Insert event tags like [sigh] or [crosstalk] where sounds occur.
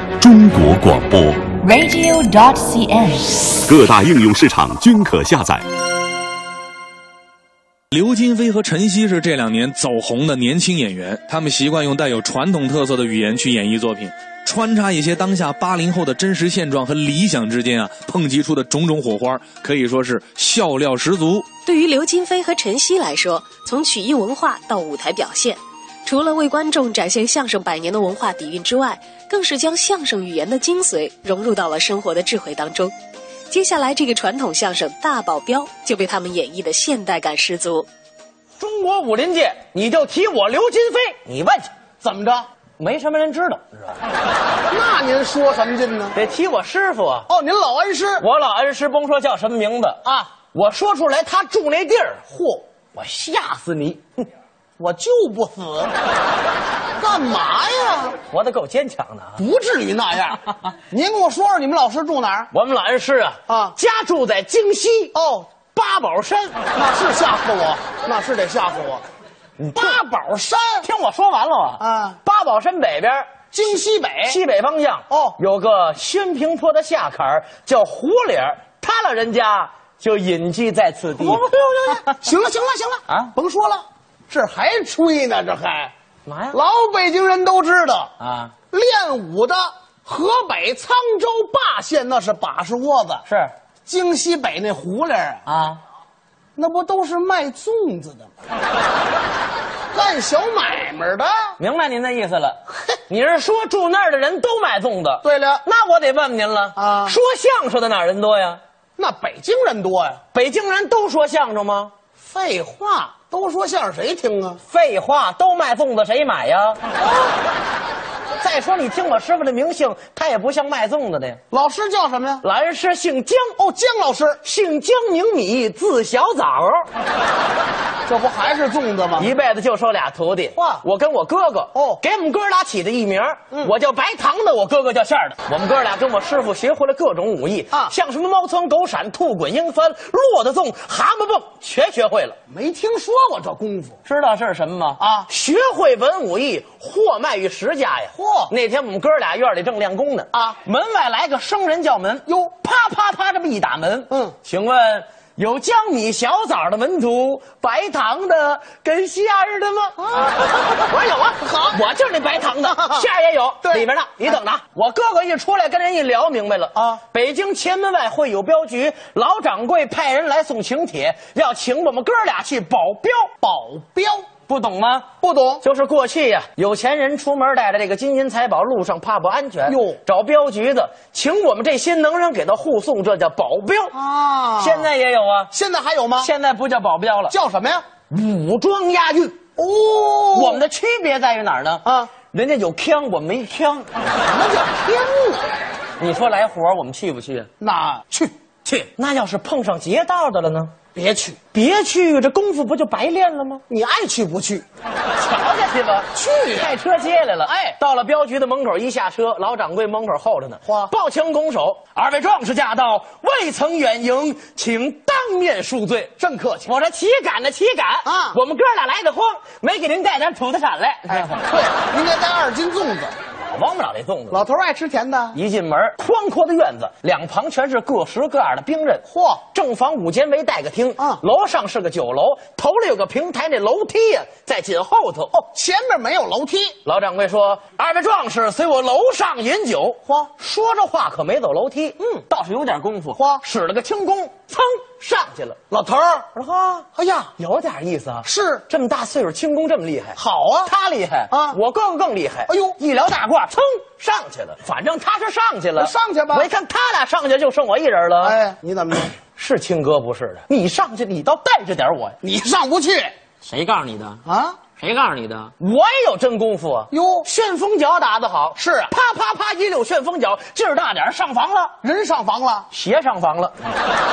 中国广播。 radio.cn。各大应用市场均可下载。刘金飞和陈曦是这两年走红的年轻演员，他们习惯用带有传统特色的语言去演绎作品，穿插一些当下八零后的真实现状和理想之间啊碰击出的种种火花，可以说是笑料十足。对于刘金飞和陈曦来说，从曲艺文化到舞台表现，除了为观众展现相声百年的文化底蕴之外，更是将相声语言的精髓融入到了生活的智慧当中。接下来，这个传统相声《大保镖》就被他们演绎的现代感十足。中国武林界，你就提我刘金飞，你问去怎么着？没什么人知道，知道吧那您说什么劲呢？得提我师傅啊！哦，您老恩师，我老恩师，甭说叫什么名字啊，我说出来他住那地儿，嚯，我吓死 [laughs] 你！哼我就不死，干嘛呀？活得够坚强的啊！不至于那样。 [laughs] 您给我说说，你们老师住哪儿？我们老恩师啊，啊家住在京西哦，八宝山。那是吓死我，那是得吓死我。八宝山，听我说完了啊八宝山北边京西北，西北方向哦有个宣平坡的下坎儿叫胡岭儿，他老人家就隐居在此地。不不不不不 [laughs] 行了行了行了啊啊，甭说了，这还吹呢，这还嘛呀？老北京人都知道啊，练武的河北沧州霸县那是把式窝子，是京西北那胡来儿啊。啊，那不都是卖粽子的吗？ [laughs] 干小买卖的。明白您的意思了。你是说住那儿的人都买粽子？对了，那我得问问您了啊说相声的哪儿人多呀？那北京人多呀。北京人都说相声吗？废话，都说相声谁听啊？废话，都卖粽子谁买 [laughs] 呀？再说你听我师傅的名姓，他也不像卖粽子的呀。老师叫什么呀？老人师姓姜，哦，姜老师，姓姜名米，字小枣。这不还是粽子吗？一辈子就收俩徒弟，哇我跟我哥哥哦嗯给我们哥俩起的艺名，我叫白糖的，我哥哥叫馅儿的。我们哥俩跟我师傅学会了各种武艺啊像什么猫窜、狗闪、兔滚、鹰翻、骆驼纵、蛤蟆蹦，全学会了。没听说过这功夫。知道这是什么吗？啊学会文武艺，货卖与实家呀。嚯那天我们哥俩院里正练功呢，啊门外来个生人叫门，哟，啪啪啪这么一打门，嗯请问有江米小枣的门徒，白糖的跟馅儿的吗？我说有啊，好，我就是那白 [laughs] 糖的，馅儿也有，对里边的你等着。我哥哥一出来跟人一聊明白了啊北京前门外会有镖局，老掌柜派人来送请帖，要请我们哥俩去保镖，保彪，不懂吗？不懂。就是过去呀、有钱人出门带着这个金银财宝，路上怕不安全，哟找镖局的，请我们这些能人给他护送，这叫保镖。啊现在也有啊，现在还有吗？现在不叫保镖了，叫什么呀？武装押运。哦，我们的区别在于哪儿呢？啊，人家有枪，我没 [laughs] 枪。什么叫天啊？你说来活儿我们去不去？那去去。那要是碰上劫道的了呢？别去，别去，这功夫不就白练了吗？你爱去不去？瞧瞧去吧，去呀派车接来了。哎到了镖局的门口，一下车，老掌柜门口候着呢嚯。抱拳拱手，二位壮士驾到，未曾远迎，请当面恕罪。真客气。我说岂敢呢，岂敢啊我们哥俩来的慌，没给您带点土特产来。哎，对，应该带二斤粽子。忘不了这粽子。老头儿爱吃甜的。一进门，宽阔的院子，两旁全是各式各样的兵刃。嚯正房五间为带个厅，啊楼上是个酒楼，头里有个平台，那楼梯呀、在紧后头。哦，前面没有楼梯，老掌柜说：“二位壮士随我楼上饮酒。”嚯说着话可没走楼梯，嗯，倒是有点功夫。嚯使了个轻功，噌上去了。老头儿，我说：“哈，哎呀，有点意思啊！是这么大岁数，轻功这么厉害，好啊他厉害啊我哥哥更厉害。哎呦一撩大褂，噌上去了。反正他是上去了，上去吧我一看他俩上去就剩我一人了。哎，哎，你怎 [clears throat] 么着？是亲哥不是的，你上去你倒带着点我呀。你上不去谁告诉你的？啊？谁告诉你的？我也有真功夫啊！哟旋风脚打得好，是啊啪啪啪一溜旋风脚，劲儿大点儿上房了，人上房了，鞋上房了。